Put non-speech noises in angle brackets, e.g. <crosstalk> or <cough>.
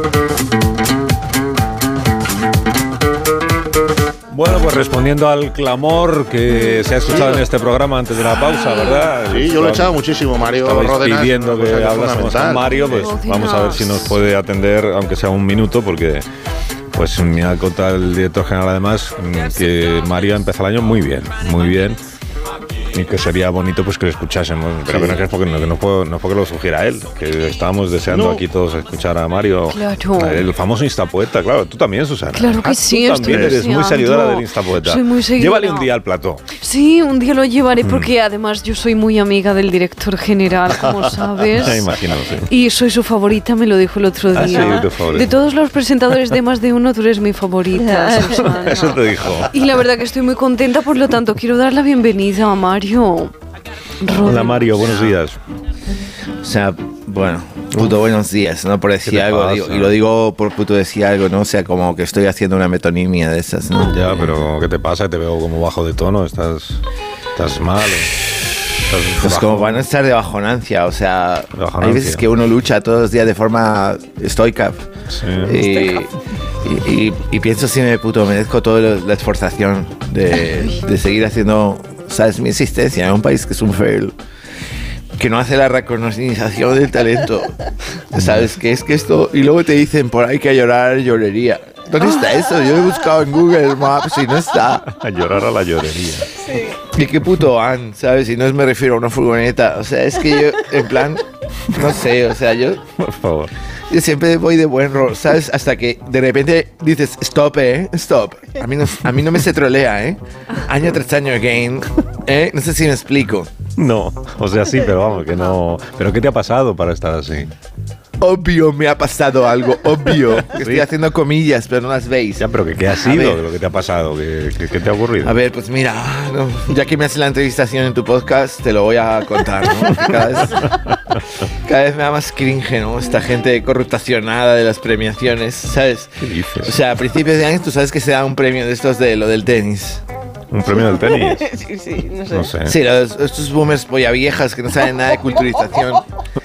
Bueno, pues respondiendo al clamor que se ha escuchado en este programa antes de <laughs> la pausa, ¿verdad? Sí, yo lo echaba muchísimo, Mario Estabais Ródenas, pidiendo una que cosa que es hablásemos fundamental. con Mario, pues Ródenas. vamos a ver si nos puede atender, aunque sea un minuto, porque pues me ha contado el director general además mm, que Mario empezó el año muy bien, muy bien. Y que sería bonito pues que lo escuchásemos, pero que no es porque no, que no fue, no fue que lo sugiera él, que estábamos deseando No. aquí todos escuchar a Mario, Claro. a el famoso instapoeta, claro, tú también Susana. Claro que Ah, sí, tú estoy también eres muy deseando. seguidora del instapoeta. Soy muy seguidora. Llévale un día al plató. Sí, un día lo llevaré porque Mm. además yo soy muy amiga del director general, <laughs> como Me sabes. imagino, sí. Y soy su favorita, me lo dijo el otro Ah, día. sí, tu favorita. de todos los presentadores de más de uno, tú eres mi favorita. Susana. Eso te dijo. Y la verdad que estoy muy contenta, por lo tanto quiero dar la bienvenida a Mario. Hola Mario, buenos días. O sea, bueno, puto, buenos días, ¿no? Por ¿Qué decir te algo, pasa? digo- y lo digo por puto decir algo, ¿no? O sea, como que estoy haciendo una metonimia de esas, ¿no? Ya, pero ¿qué te pasa? Te veo como bajo de tono, estás, estás mal. o estás Pues bajo. como van a estar de bajonancia, o sea, hay veces que uno lucha todos los días de forma estoica. Y, y, y- y pienso si me puto merezco toda la esforzación de, de seguir haciendo, sabes, mi existencia en un país que es un fail, que no hace la reconocimiento del talento. ¿Sabes qué es que esto? Y luego te dicen por ahí que llorar llorería. ¿Dónde está eso? Yo lo he buscado en Google Maps y no está. <laughs> A llorar a la llorería. ¿Y qué puto van? ¿Sabes? Y no es- me refiero a una furgoneta. O sea, es que yo, en plan, no sé, o sea, yo. Por favor. Yo siempre voy de buen rol, ¿sabes? Hasta que de repente dices, stop, ¿eh? Stop. A mí no, a mí no me se trolea, ¿eh? Año tras año again. ¿Eh? No sé si me explico. No, o sea, sí, pero vamos, que no. ¿Pero qué te ha pasado para estar así? Obvio me ha pasado algo, obvio. Estoy haciendo comillas, pero no las veis. Ya, pero que ¿Qué ha sido lo que te ha pasado? ¿Qué, qué- qué te ha ocurrido? A ver, pues mira, no, ya que me haces la entrevistación en tu podcast, te lo voy a contar, ¿no? Cada vez, cada vez me da más cringe, ¿no? Esta gente corruptacionada de las premiaciones, ¿sabes? O sea, a principios de año tú sabes que se da un premio de estos de lo del tenis. ¿Un premio del tenis? <laughs> sí, sí, no sé. No sé. Sí, los- estos boomers polla viejas que no saben nada de culturización.